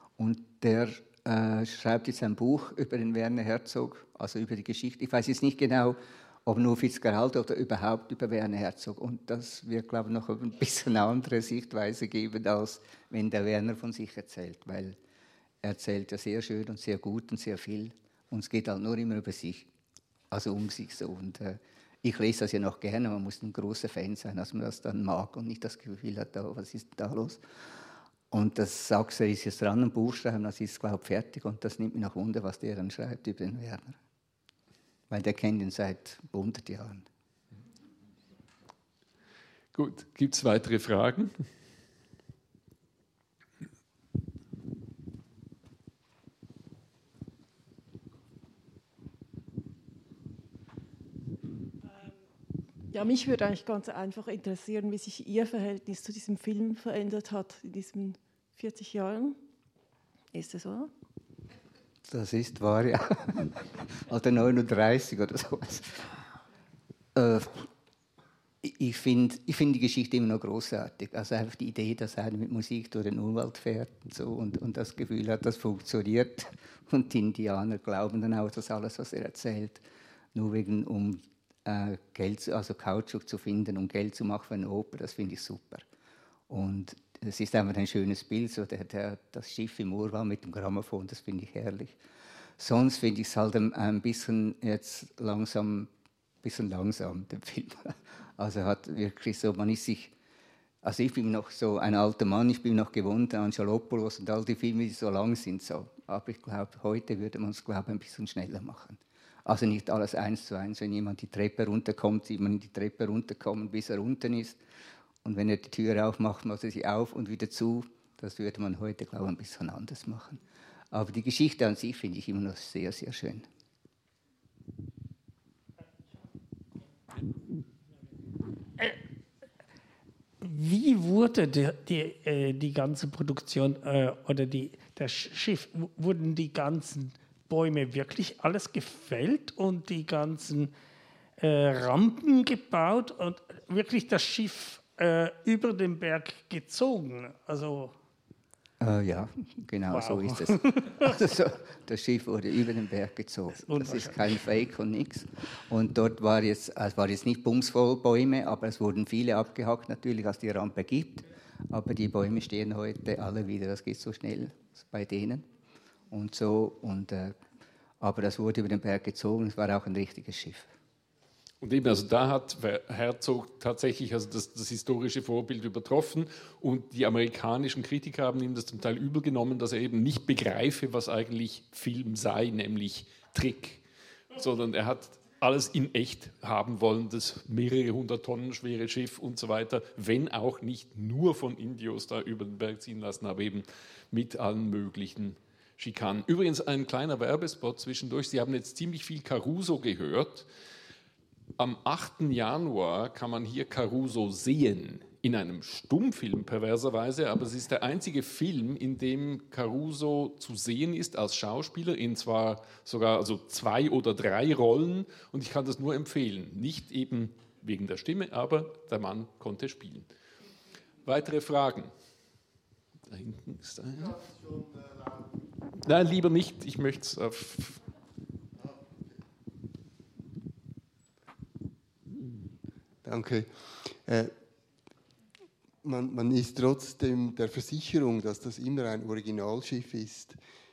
Und der äh, schreibt jetzt ein Buch über den Werner Herzog, also über die Geschichte. Ich weiß jetzt nicht genau, ob nur Fitzgerald oder überhaupt über Werner Herzog. Und das wird, glaube ich, noch ein bisschen andere Sichtweise geben, als wenn der Werner von sich erzählt, weil er erzählt ja sehr schön und sehr gut und sehr viel. Und es geht halt nur immer über sich, also um sich so. Und äh, ich lese das ja noch gerne, man muss ein großer Fan sein, dass man das dann mag und nicht das Gefühl hat, oh, was ist da los? Und das sagt er, ist jetzt dran, ein Buch schreiben, das ist, glaube ich, fertig. Und das nimmt mich nach Wunder, was der dann schreibt über den Werner. Weil der kennt ihn seit 100 Jahren. Gut, gibt es weitere Fragen? Ja, mich würde eigentlich ganz einfach interessieren, wie sich Ihr Verhältnis zu diesem Film verändert hat in diesen 40 Jahren. Ist das wahr? Das ist wahr, ja. Alter 39 oder so. Äh, ich finde ich find die Geschichte immer noch großartig. Also einfach die Idee, dass einer mit Musik durch den Urwald fährt und, so und, und das Gefühl hat, das funktioniert. Und die Indianer glauben dann auch, dass alles, was er erzählt, nur wegen um äh, Geld, also Kautschuk zu finden, um Geld zu machen für eine Oper, das finde ich super. Und es ist einfach ein schönes Bild, so der, der, das Schiff im Urwald mit dem Grammophon, das finde ich herrlich. Sonst finde ich es halt ein, ein, bisschen jetzt langsam, bisschen langsam, der Film. Also hat wirklich so, man ist sich, also ich bin noch so ein alter Mann, ich bin noch gewohnt an Schalopoulos und all die Filme, die so lang sind, so. Aber ich glaube, heute würde man es, glaube ein bisschen schneller machen. Also nicht alles eins zu eins. Wenn jemand die Treppe runterkommt, sieht man die Treppe runterkommen, bis er unten ist. Und wenn er die Tür aufmacht, macht er sie auf und wieder zu. Das würde man heute, glaube ich, ein bisschen anders machen. Aber die Geschichte an sich finde ich immer noch sehr, sehr schön. Wie wurde die, die, äh, die ganze Produktion äh, oder die, das Schiff, wurden die ganzen Bäume wirklich alles gefällt und die ganzen äh, Rampen gebaut und wirklich das Schiff äh, über den Berg gezogen. Also äh, ja, genau wow. so ist es. Also so, das Schiff wurde über den Berg gezogen. Das, das ist kein Fake und nichts. Und dort war jetzt, es war jetzt nicht bumsvoll Bäume, aber es wurden viele abgehackt natürlich, als die Rampe gibt. Aber die Bäume stehen heute alle wieder. Das geht so schnell bei denen und so. Und, äh, aber das wurde über den Berg gezogen, es war auch ein richtiges Schiff. Und eben, also da hat Herzog tatsächlich also das, das, historische Vorbild übertroffen und die amerikanischen Kritiker haben ihm das zum Teil übel genommen, dass er eben nicht begreife, was eigentlich Film sei, nämlich Trick, sondern er hat alles in echt haben wollen, das mehrere hundert Tonnen schwere Schiff und so weiter, wenn auch nicht nur von Indios da über den Berg ziehen lassen, aber eben mit allen möglichen Schikanen. Übrigens ein kleiner Werbespot zwischendurch. Sie haben jetzt ziemlich viel Caruso gehört. Am 8. Januar kann man hier Caruso sehen, in einem Stummfilm perverserweise, aber es ist der einzige Film, in dem Caruso zu sehen ist als Schauspieler, in zwar sogar also zwei oder drei Rollen und ich kann das nur empfehlen. Nicht eben wegen der Stimme, aber der Mann konnte spielen. Weitere Fragen? Da hinten ist einer. Nein, lieber nicht. Ich möchte es auf. Danke. Äh, man, man, ist trotzdem der Versicherung, dass das immer ein Originalschiff ist,